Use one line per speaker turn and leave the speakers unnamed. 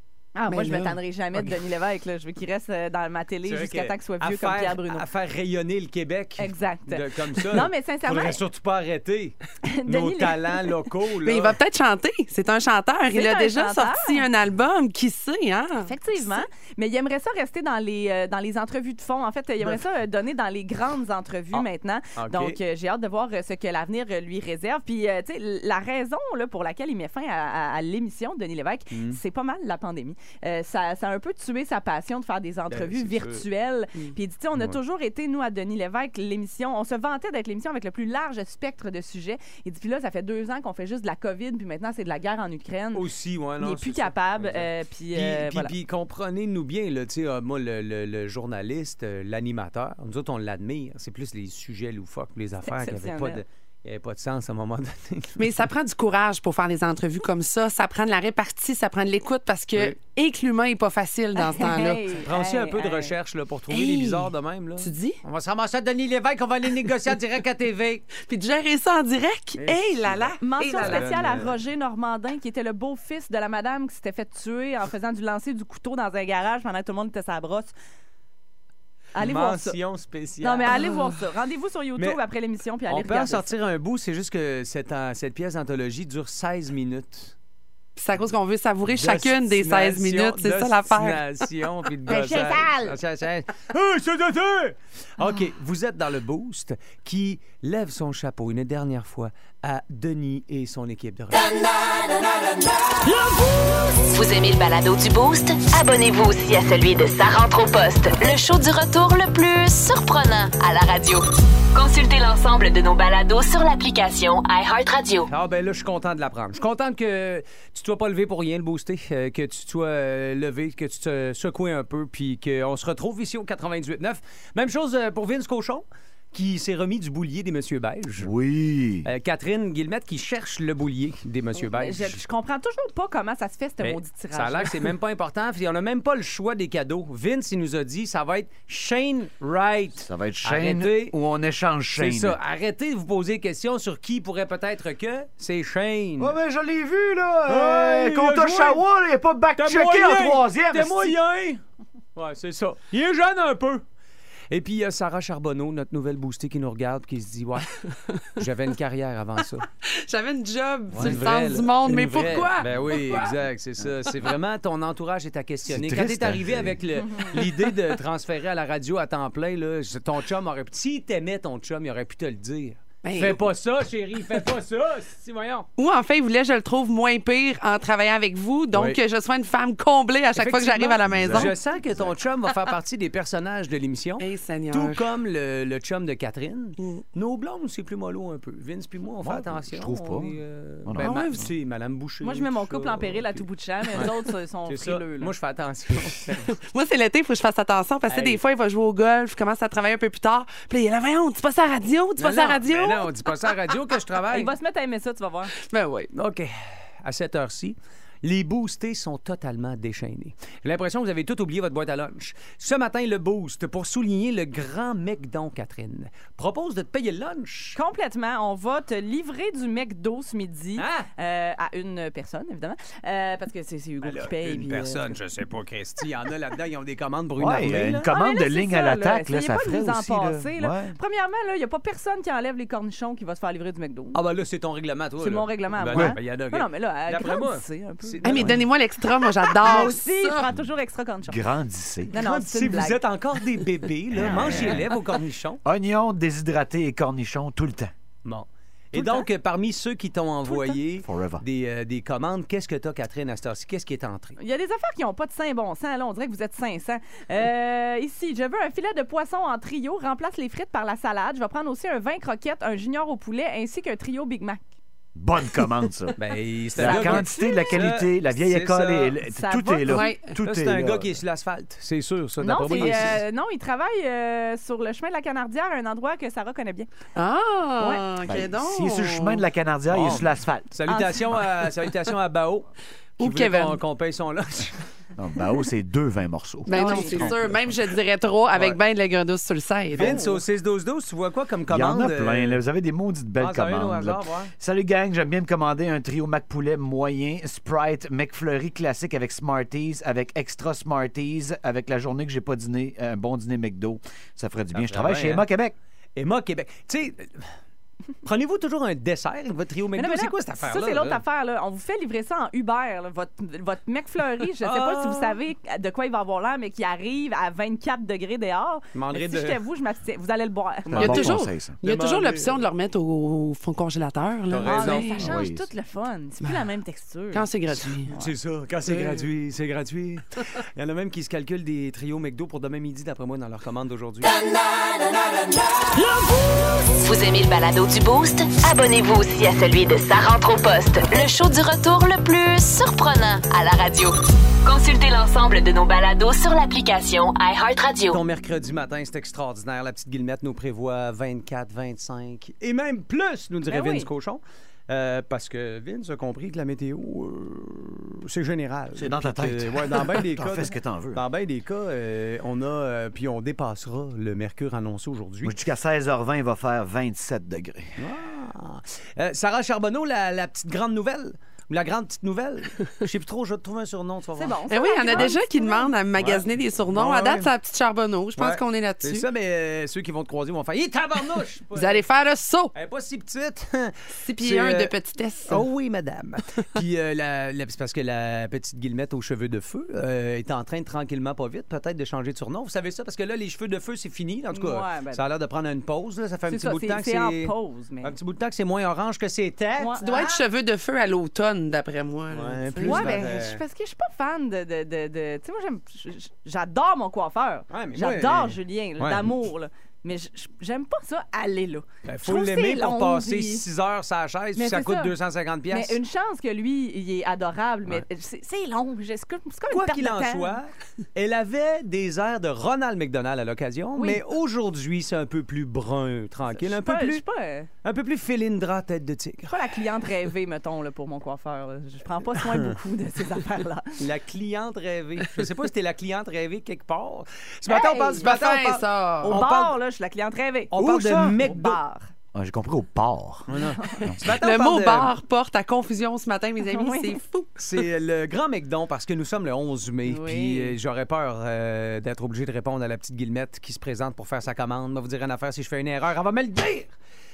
Ah, moi, je
là-
m'étonnerai jamais de. Denis Lévesque. Là. Je veux qu'il reste euh, dans ma télé jusqu'à temps qu'il soit vieux comme Pierre Bruno.
À faire rayonner le Québec.
Exact.
de- comme ça.
Non, mais sincèrement,
Faudrait surtout pas arrêter nos talents locaux. Là.
Mais il va peut-être chanter. C'est un chanteur. Il a déjà
chanteur.
sorti un album. Qui sait, hein?
Effectivement. Mais il aimerait ça rester dans les, euh, dans les entrevues de fond. En fait, il aimerait ça euh, donner dans les grandes entrevues
Ah,
maintenant.
OK.
Donc, euh, j'ai hâte de voir ce que l'avenir lui réserve. Puis, euh, tu sais, la raison là, pour laquelle il met fin à, à- à l'émission de Denis Lévesque,
Mm.
c'est pas mal la pandémie. Euh, ça, ça a un peu tué sa passion de faire des entrevues
Ben, sûr.
virtuelles. Puis, il dit, tu sais, on a
Ouais.
toujours été, nous, à Denis Lévesque, l'émission, on se vantait d'être l'émission avec le plus large spectre de sujets. Il dit, puis là, ça fait deux ans qu'on fait juste de la COVID, puis maintenant, c'est de la guerre en Ukraine.
Aussi, ouais,
il
non,
n'est
c'est
plus capable. Euh, puis,
Puis,
euh, voilà.
puis comprenez-nous bien, là, tu sais, euh, moi, le, le- le journaliste, l'animateur, nous autres, on l'admire. C'est plus les sujets loufoques, les affaires qui n'avaient pas,
exceptionnel.
De- qui avaient pas de sens à un moment donné.
Mais ça prend du courage pour faire des entrevues comme ça. Ça prend de la répartie, ça prend de l'écoute parce que
Oui.
et que l'humain est pas facile dans ce temps-là.
Hey,
Ça prend aussi un
hey,
peu de recherche là, pour trouver
Hey.
les bizarres de même. Là.
Tu dis?
On va se ramasser à Denis Lévesque, on va aller négocier en direct à TV.
Puis de gérer ça en direct? Hey là là.
Mention spéciale à Roger Normandin, qui était le beau-fils de la madame qui s'était fait tuer en faisant du lancer du couteau dans un garage pendant que tout le monde était sa brosse. Allez voir ça.
Mention spéciale.
Non, mais allez voir ça. Rendez-vous sur YouTube
Mais
après l'émission, puis allez
On peut en
regarder ça.
sortir un bout, c'est juste que cette, en- cette pièce d'anthologie dure 16 minutes.
Puis c'est à cause qu'on veut savourer chacune des 16 minutes. C'est ça l'affaire.
D'ostination, puis de
Ben, c'est
gossage.
sale.
Ah. Hey, de terre! OK, vous êtes dans le Boost qui lève son chapeau une dernière fois à Denis et son équipe de radio.
Vous aimez le balado du Boost? Abonnez-vous aussi à celui de Sa rentre au poste, le show du retour le plus surprenant à la radio. Consultez l'ensemble de nos balados sur l'application iHeartRadio.
Ah ben là, je suis content de l'apprendre. Je suis content que tu ne sois pas levé pour rien, le booster, euh, que tu te sois euh, levé, que tu te secoues un peu, puis qu'on se retrouve ici au 98.9. Même chose euh, pour Vince Cochon, qui s'est remis du boulier des Monsieur Beige.
Oui.
Euh, Catherine Guillemette qui cherche le boulier des Monsieur Beige.
Je, je comprends toujours pas comment ça se fait, ce
Ben,
maudit tirage.
ça a l'air que c'est même pas important. Puis on n'a même pas le choix des cadeaux. Vince, il nous a dit ça va être Shane Wright.
Ça va être chaîne
Arrêtez.
où on échange
C'est
chaîne.
ça. Arrêtez de vous poser des questions sur qui pourrait peut-être que. C'est Shane.
Ouais, mais je l'ai vu, là.
Ouais,
Euh,
il
contre
a joué.
Ottawa, il n'est pas back-checké en troisième.
T'es moyen. Ouais, c'est ça. Il est jeune un peu. Et puis, il y a Sarah Charbonneau, notre nouvelle boostée, qui nous regarde, qui se dit Ouais, j'avais une carrière avant ça.
J'avais une job
Une
le sens du monde. Mais
vraie.
pourquoi?
Ben oui, exact, c'est ça. C'est vraiment ton entourage est à questionner. Quand t'es arrivé
hein,
avec l'idée de transférer à la radio à temps plein, là, ton chum aurait pu. Si t'aimais ton chum, il aurait pu te le dire.
Ben,
Fais pas ça, chérie, fais pas ça. Si, voyons.
Ou en fait, il voulait, je le trouve, moins pire en travaillant avec vous. Donc,
Oui.
que je sois une femme comblée à chaque fois que j'arrive à la maison.
Je sens que ton chum va faire partie des personnages de l'émission.
Hey, Seigneur.
Tout comme le, le chum de Catherine. Nos blondes, c'est plus mollo un peu. Vince puis moi, on fait
Ouais,
attention.
je trouve pas.
Est, euh,
Ah
ben,
Ah
ma- tu sais, Madame Boucher.
Moi, je mets mon couple
ça.
en péril à tout bout de champ, mais les autres sont
C'est
frileux. là.
Moi, je fais attention.
Moi, c'est l'été, il faut que je fasse attention parce que
Hey.
des fois, il va jouer au golf, il commence à travailler un peu plus tard. Puis là, il est là, voyons, dis pas ça à la radio, dis pas ça à la radio.
Non, dis pas ça à la radio que je travaille.
Il va se mettre à aimer ça, tu vas voir.
Ben oui.
OK. À cette heure-ci, les boostés sont totalement déchaînés. J'ai l'impression que vous avez tout oublié votre boîte à lunch. Ce matin, le boost, pour souligner le grand McDon, Catherine, propose de te payer le lunch.
Complètement. On va te livrer du McDo ce midi
Ah!
euh, à une personne, évidemment, euh, parce que c'est c'est Hugo
Ben
qui paye.
une
puis, euh,
personne, je sais pas, Christy, il y en a là-dedans, ils ont des commandes pour une
Ouais, commande
Ah,
de
c'est
ligne
ça,
à l'attaque, là, ça ferait aussi. là.
passer, là.
Ouais.
Premièrement, il n'y a pas personne qui enlève les cornichons qui va se faire livrer du McDo.
Ah ben là, c'est ton règlement, toi.
c'est mon règlement à
Ben
moi.
non, ben, il y en a-
Non, non, mais là, un peu.
Ah, mais donnez-moi l'extra, moi
Moi
j'adore
aussi, je prends toujours extra cornichon.
Grandissez.
Non, non,
si vous êtes encore des bébés, là, mangez-les vos cornichons.
Oignons déshydratés et cornichons tout le temps.
Bon. Et donc, parmi ceux qui t'ont envoyé des, euh, des commandes, qu'est-ce que tu as, Catherine, à cette heure-ci? Qu'est-ce qui est entré?
Il y a des affaires qui n'ont pas de saint bon sens. Là, on dirait que vous êtes 500. Euh, ici, je veux un filet de poisson en trio. Remplace les frites par la salade. Je vais prendre aussi un 20 croquettes, un junior au poulet, ainsi qu'un trio Big Mac.
Bonne commande, ça.
Ben, c'est
La
qui-
quantité, la qualité, la vieille école, et tout
va,
est là.
Ouais.
Tout
Là,
est
c'est un
là.
gars qui est sur l'asphalte, c'est sûr. Ça,
Non, euh, non, il travaille euh, sur le chemin de la Canardière, un endroit que Sarah connaît bien.
Ah, ok,
Ben,
donc.
S'il est sur le chemin de la Canardière, il est sur l'asphalte.
Salutations, à, salutations à Bao.
Ou Kevin.
qu'on- Qu'on paye son lunch.
Non, Bao, c'est deux 20 morceaux.
Ben
Ah
non, c'est sûr. Même, je dirais trop, avec
Ouais.
ben de l'aigre douce sur le side.
Vince, au 6-12-12, tu vois quoi comme
Il y en
commande?
a plein.
euh,
là. Vous avez des maudites belles
ah,
commandes. là.
hasard, ouais.
Salut gang, j'aime bien me commander un trio McPoulet moyen, Sprite, McFlurry classique avec Smarties, avec extra Smarties, avec la journée que j'ai pas dîné, un bon dîner McDo. Ça ferait du bien.
Ça
Je travaille chez
bien,
Emma
hein?
Québec.
Emma Québec. Tu sais, prenez-vous toujours un dessert votre trio McDo?
non, mais
C'est quoi cette affaire-là?
Ça, c'est l'autre affaire. Là. On vous fait livrer ça en Uber. là. Votre, votre McFlurry, je ne sais pas si vous
Ah.
savez de quoi il va avoir l'air, mais qui arrive à 24 degrés dehors.
Je demanderais
Mais si
de-
j'étais vous, je m'abstiens. Vous allez le boire.
Il y a
bon
toujours,
conseil, ça.
il y a toujours
Demander-
l'option de le remettre au fond congélateur. Là.
T'as
Ah,
raison.
mais ça change
Oui.
tout le fun. C'est plus la même texture.
Quand c'est gratuit.
C'est ça, quand c'est gratuit, c'est gratuit. Il y en a même qui se calculent des trios McDo pour demain midi, d'après moi, dans leur commande d'aujourd'hui.
Vous aimez le balado? Du Boost? Abonnez-vous aussi à celui de Sa rentre au poste, le show du retour le plus surprenant à la radio. Consultez l'ensemble de nos balados sur l'application iHeartRadio.
Ton mercredi matin, c'est extraordinaire. La petite Guillemette nous prévoit 24, 25 et même plus, nous dirait
Ben
Vince
oui.
Cochon. Euh, parce que Vince a compris que la météo, euh, c'est général.
C'est dans ta tête.
ouais, dans bien des cas.
fais ce que t'en veux.
Dans bien des cas, euh, on a, puis on dépassera le mercure annoncé aujourd'hui.
Moi, je dis qu'à 16h20, il va faire 27 degrés.
Ah. Sarah Charbonneau, la, la petite grande nouvelle. Ou la grande petite nouvelle? Je sais plus trop, je vais te trouver un surnom, tu vas
C'est
voir.
bon.
Eh oui, il y en a déjà qui demandent à me magasiner des surnoms.
Ouais,
à date,
ouais.
c'est la petite charbonneau. Je pense
Ouais.
qu'on est
C'est
là-dessus.
ça, mais euh, ceux qui vont te croiser vont faire « Hé, tabarnouche! »
Vous allez faire le saut.
Elle est pas si petite.
6 pieds
C'est,
1
euh,
de petitesse.
Oh oui, madame. Puis euh, la- la- c'est parce que la petite Guillemette aux cheveux de feu euh, est en train de tranquillement, pas vite, peut-être de changer de surnom. Vous savez ça? Parce que là, les cheveux de feu, c'est fini. En tout cas,
Ouais, ben-
ça a l'air de prendre une pause. là. Ça fait un
C'est
petit
ça,
bout de temps
c'est
que
c'est en
c'est...
pause. Mais...
Un petit bout de temps que c'est moins orange que c'était.
Ouais.
Tu dois être cheveux de feu à l'automne, d'après moi. là,
Ouais,
tu sais.
plus
Ouais,
vers,
ben,
euh,
je- parce que je suis pas fan de. de, de, de- tu sais, moi, j'aime- j- j'adore mon coiffeur.
Ouais, mais moi,
J'adore
euh,
Julien, là,
ouais.
d'amour. là. Mais j'aime pas ça aller là.
Ben,
Je
faut l'aimer pour passer
puis-
6 heures sur la chaise,
Mais
puis ça coûte
ça.
250
Mais
pièces.
une chance que lui, il est adorable, mais
Ouais.
c'est long. C'est comme,
Quoi qu'il en soit, elle avait des airs de Ronald McDonald à l'occasion,
Oui.
mais aujourd'hui, c'est un peu plus brun, tranquille,
Je
un peu
pas-
plus,
pas, euh,
un peu plus Philindra tête de tigre.
je suis pas la cliente rêvée, mettons, là, pour mon coiffeur. là. Je prends pas soin beaucoup de ces affaires-là.
La cliente rêvée. Je sais pas si t'es la cliente rêvée quelque part. Ce matin, on parle, ce
C'est pas
matin, on
fin,
parle-
ça.
On parle-
là, la cliente rêvée.
on
Où
parle
ça?
de McDo.
bar.
Ah, J'ai compris au port.
Ce matin, on
Le
parle
mot
de-
bar porte à confusion ce matin, mes amis.
Oui.
C'est fou.
C'est le grand McDon parce que nous sommes le 11 mai.
Oui.
Puis euh, j'aurais peur euh, d'être obligé de répondre à la petite Guillemette qui se présente pour faire sa commande. Va vous dire une affaire si je fais une erreur. Elle va me le dire.